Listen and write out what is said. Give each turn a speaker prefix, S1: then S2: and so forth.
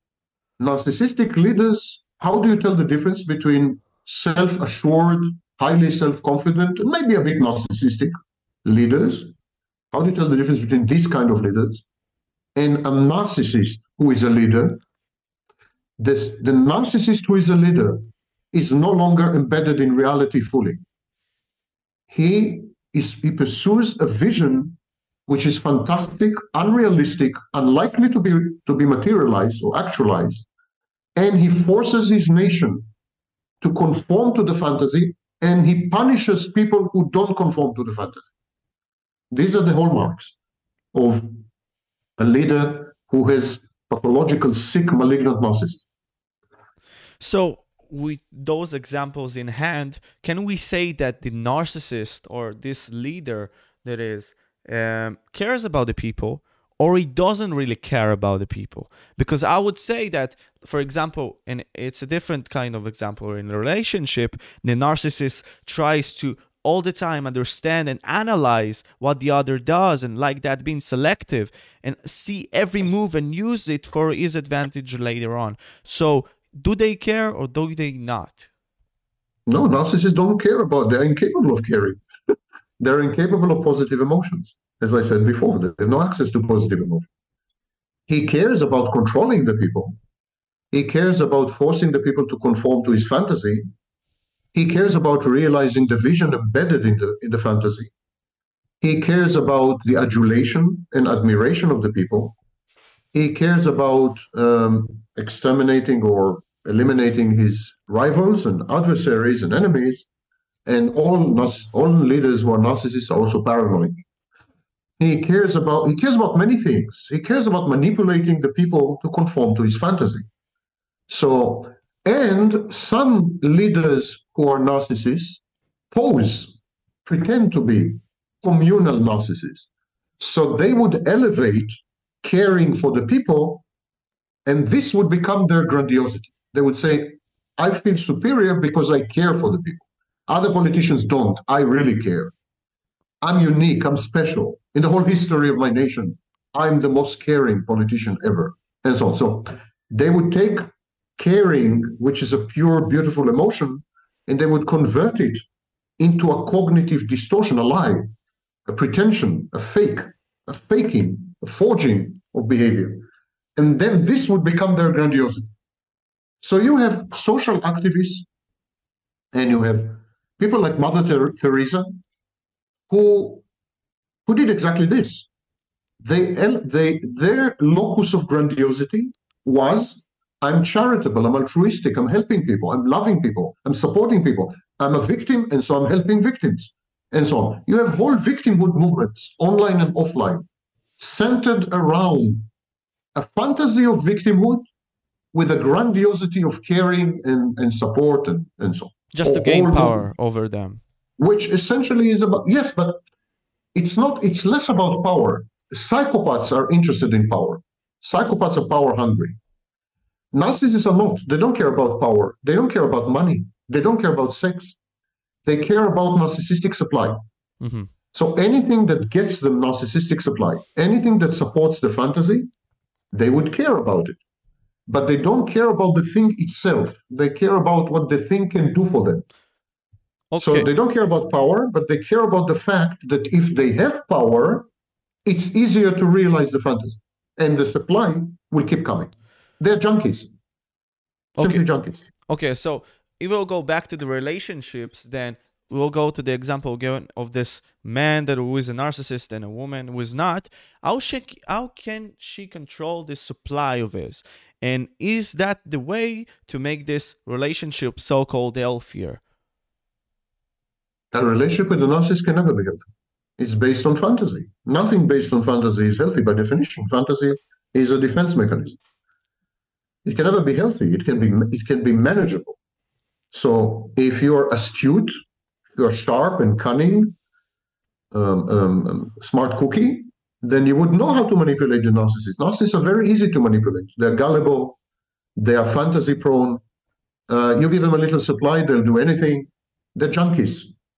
S1: narcissistic leaders, how do you tell the difference between self-assured, highly self-confident, and maybe a bit narcissistic leaders? How do you tell the difference between this kind of leaders and a narcissist who is a leader? This, the narcissist who is a leader is no longer embedded in reality fully. He is he pursues a vision which is fantastic, unrealistic, unlikely to be to be materialized or actualized, and he forces his nation to conform to the fantasy, and he punishes people who don't conform to the fantasy. These are the hallmarks of a leader who has pathological, sick, malignant narcissism.
S2: So, with those examples in hand, can we say that the narcissist or this leader that is um, cares about the people, or he doesn't really care about the people? Because I would say that, for example, and it's a different kind of example in a relationship, the narcissist tries to all the time understand and analyze what the other does and like that being selective and see every move and use it for his advantage later on so do they care or do they not?
S1: No narcissists don't care about they're incapable of caring. They're incapable of positive emotions. As i said before they have no access to positive emotions. He cares about controlling the people. He cares about forcing the people to conform to his fantasy. He cares about realizing the vision embedded in the, in the fantasy. He cares about the adulation and admiration of the people. He cares about um, exterminating or eliminating his rivals and adversaries and enemies. And all, all leaders who are narcissists are also paranoid. He cares about he cares about many things. He cares about manipulating the people to conform to his fantasy. So and some leaders who are narcissists pose, pretend to be communal narcissists. So they would elevate caring for the people, and this would become their grandiosity. They would say, I feel superior because I care for the people. Other politicians don't. I really care. I'm unique. I'm special. In the whole history of my nation, I'm the most caring politician ever. And so on. So they would take caring, which is a pure, beautiful emotion, and they would convert it into a cognitive distortion, a lie, a pretension, a fake, a faking, forging of behavior. And then this would become their grandiosity. So you have social activists and you have people like Mother Ter- Teresa who, who did exactly this. They, they, their locus of grandiosity was I'm charitable, I'm altruistic, I'm helping people, I'm loving people, I'm supporting people. I'm a victim, and so I'm helping victims, and so on. You have whole victimhood movements, online and offline, centered around a fantasy of victimhood with a grandiosity of caring and, and support and, and so on.
S2: Just to gain power over them.
S1: Which essentially is about, yes, but it's not, it's less about power. Psychopaths are interested in power. Psychopaths are power hungry Narcissists are not. They don't care about power. They don't care about money. They don't care about sex. They care about narcissistic supply.
S2: Mm-hmm.
S1: So anything that gets them narcissistic supply, anything that supports the fantasy, they would care about it. But they don't care about the thing itself. They care about what the thing can do for them.
S2: Okay.
S1: So they don't care about power, but they care about the fact that if they have power, it's easier to realize the fantasy. And the supply will keep coming. They're junkies.
S2: Okay.
S1: Junkies.
S2: Okay, so if we'll go back to the relationships, then we'll go to the example given of this man that who is a narcissist and a woman who is not. How she, how can she control the supply of his? And is that the way to make this relationship so-called healthier?
S1: A relationship with a narcissist can never be healthy. It's based on fantasy. Nothing based on fantasy is healthy by definition. Fantasy is a defense mechanism. It can never be healthy. It can be it can be manageable. So if you're astute, you're sharp and cunning, um, um, um, smart cookie, then you would know how to manipulate the narcissist. Narcissists are very easy to manipulate. They're gullible, they are fantasy prone. Uh, you give them a little supply, they'll do anything. They're junkies,